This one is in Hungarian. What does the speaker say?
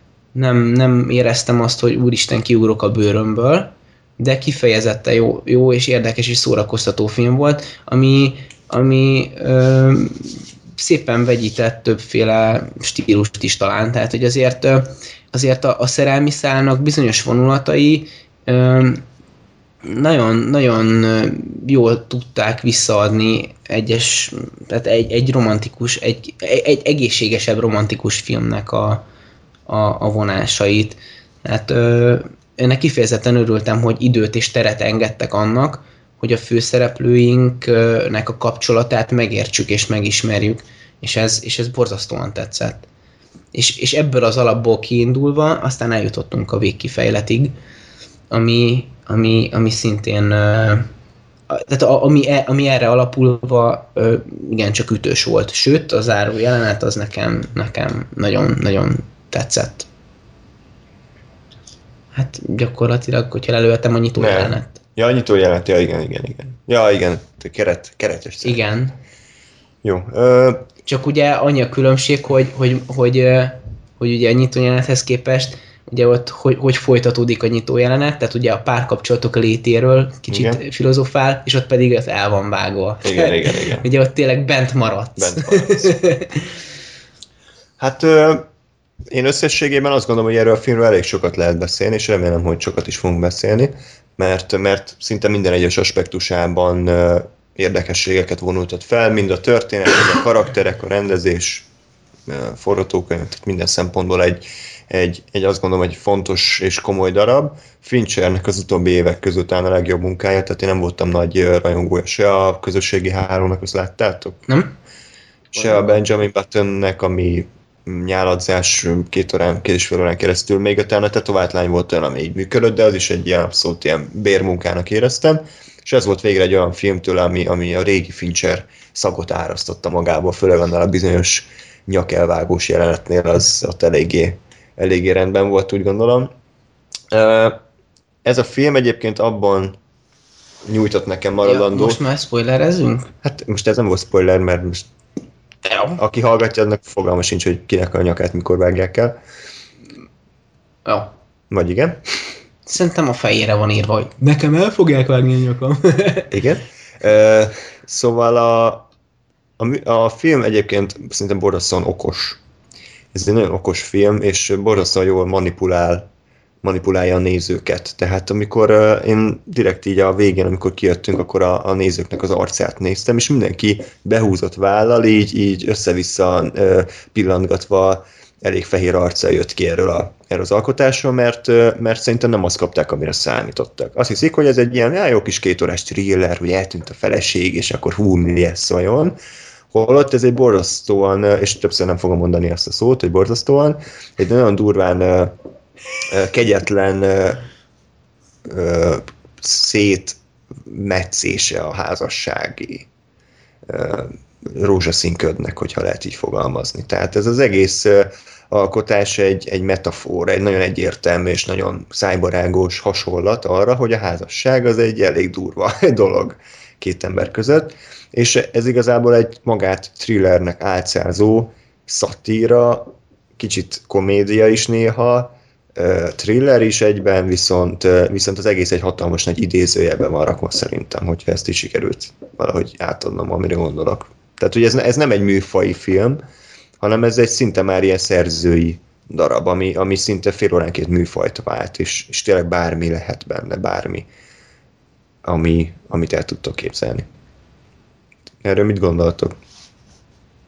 nem, nem éreztem azt, hogy úristen kiugrok a bőrömből, de kifejezetten jó, jó és érdekes és szórakoztató film volt, ami, ami ö, szépen vegyített többféle stílust is talán, tehát hogy azért, azért a, a szerelmi szálnak bizonyos vonulatai nagyon, nagyon jól tudták visszaadni egyes, tehát egy, egy romantikus, egy, egy, egészségesebb romantikus filmnek a, a, a vonásait. Hát ö, ennek kifejezetten örültem, hogy időt és teret engedtek annak, hogy a főszereplőinknek a kapcsolatát megértsük és megismerjük, és ez, és ez borzasztóan tetszett. És, és ebből az alapból kiindulva aztán eljutottunk a végkifejletig, ami, ami, ami szintén tehát ami, e- ami erre alapulva igen, csak ütős volt. Sőt, a záró jelenet az nekem, nekem nagyon, nagyon tetszett. Hát gyakorlatilag, hogyha elővettem a nyitó jelenet. Ja, nyitó jelent, ja, igen, igen, igen. Ja, igen, te keret, keretes. cél. Igen. Jó. Ö, Csak ugye annyi a különbség, hogy, hogy, hogy, hogy ugye a nyitó jelenethez képest ugye ott hogy, hogy folytatódik a nyitó jelenet, tehát ugye a párkapcsolatok létéről kicsit Igen. igen. filozofál, és ott pedig az el van vágva. igen, igen, igen. ugye ott tényleg bent maradsz. Bent maradsz. Hát ö, én összességében azt gondolom, hogy erről a filmről elég sokat lehet beszélni, és remélem, hogy sokat is fogunk beszélni, mert, mert szinte minden egyes aspektusában érdekességeket vonultat fel, mind a történet, mind a karakterek, a rendezés, forgatókönyv, tehát minden szempontból egy, egy, egy azt gondolom, egy fontos és komoly darab. Finchernek az utóbbi évek között talán a legjobb munkája, tehát én nem voltam nagy rajongója se a közösségi háromnak, azt láttátok? Nem? se a Benjamin Buttonnek, ami nyáladzás két órán, két és fél órán keresztül, még utána a tetovátlány volt olyan, ami így működött, de az is egy ilyen abszolút ilyen bérmunkának éreztem, és ez volt végre egy olyan filmtől, ami, ami a régi Fincher szagot árasztotta magából, főleg annál a bizonyos nyakelvágós jelenetnél, az ott eléggé, eléggé rendben volt, úgy gondolom. Ez a film egyébként abban nyújtott nekem Ja, maradandó. most már spoilerezünk? Hát most ez nem volt spoiler, mert most. Aki hallgatja, annak fogalma sincs, hogy kinek a nyakát mikor vágják el. Jó. Vagy igen. Szerintem a fejére van írva, hogy nekem el fogják vágni a nyakam. Igen. Szóval a, a, a film egyébként szerintem borzasztóan okos. Ez egy nagyon okos film, és borzasztóan jól manipulál manipulálja a nézőket. Tehát amikor uh, én direkt így a végén, amikor kijöttünk, akkor a, a nézőknek az arcát néztem, és mindenki behúzott vállal, így, így össze-vissza uh, pillantgatva elég fehér arca jött ki erről, a, erről az alkotásról, mert, uh, mert szerintem nem azt kapták, amire számítottak. Azt hiszik, hogy ez egy ilyen já, jó kis kétórás thriller, hogy eltűnt a feleség, és akkor hú, mi lesz vajon. Holott ez egy borzasztóan, és többször nem fogom mondani azt a szót, hogy borzasztóan, egy nagyon durván kegyetlen szétmetszése a házassági uh, rózsaszínködnek, hogyha lehet így fogalmazni. Tehát ez az egész alkotás egy, egy metafor, egy nagyon egyértelmű és nagyon szájbarágos hasonlat arra, hogy a házasság az egy elég durva dolog két ember között, és ez igazából egy magát thrillernek álcázó szatíra, kicsit komédia is néha, thriller is egyben, viszont, viszont az egész egy hatalmas nagy idézőjelben van rakva szerintem, hogyha ezt is sikerült valahogy átadnom, amire gondolok. Tehát, hogy ez, ez nem egy műfai film, hanem ez egy szinte már ilyen szerzői darab, ami, ami szinte fél óránként műfajt vált, és, és tényleg bármi lehet benne, bármi, ami, amit el tudtok képzelni. Erről mit gondoltok?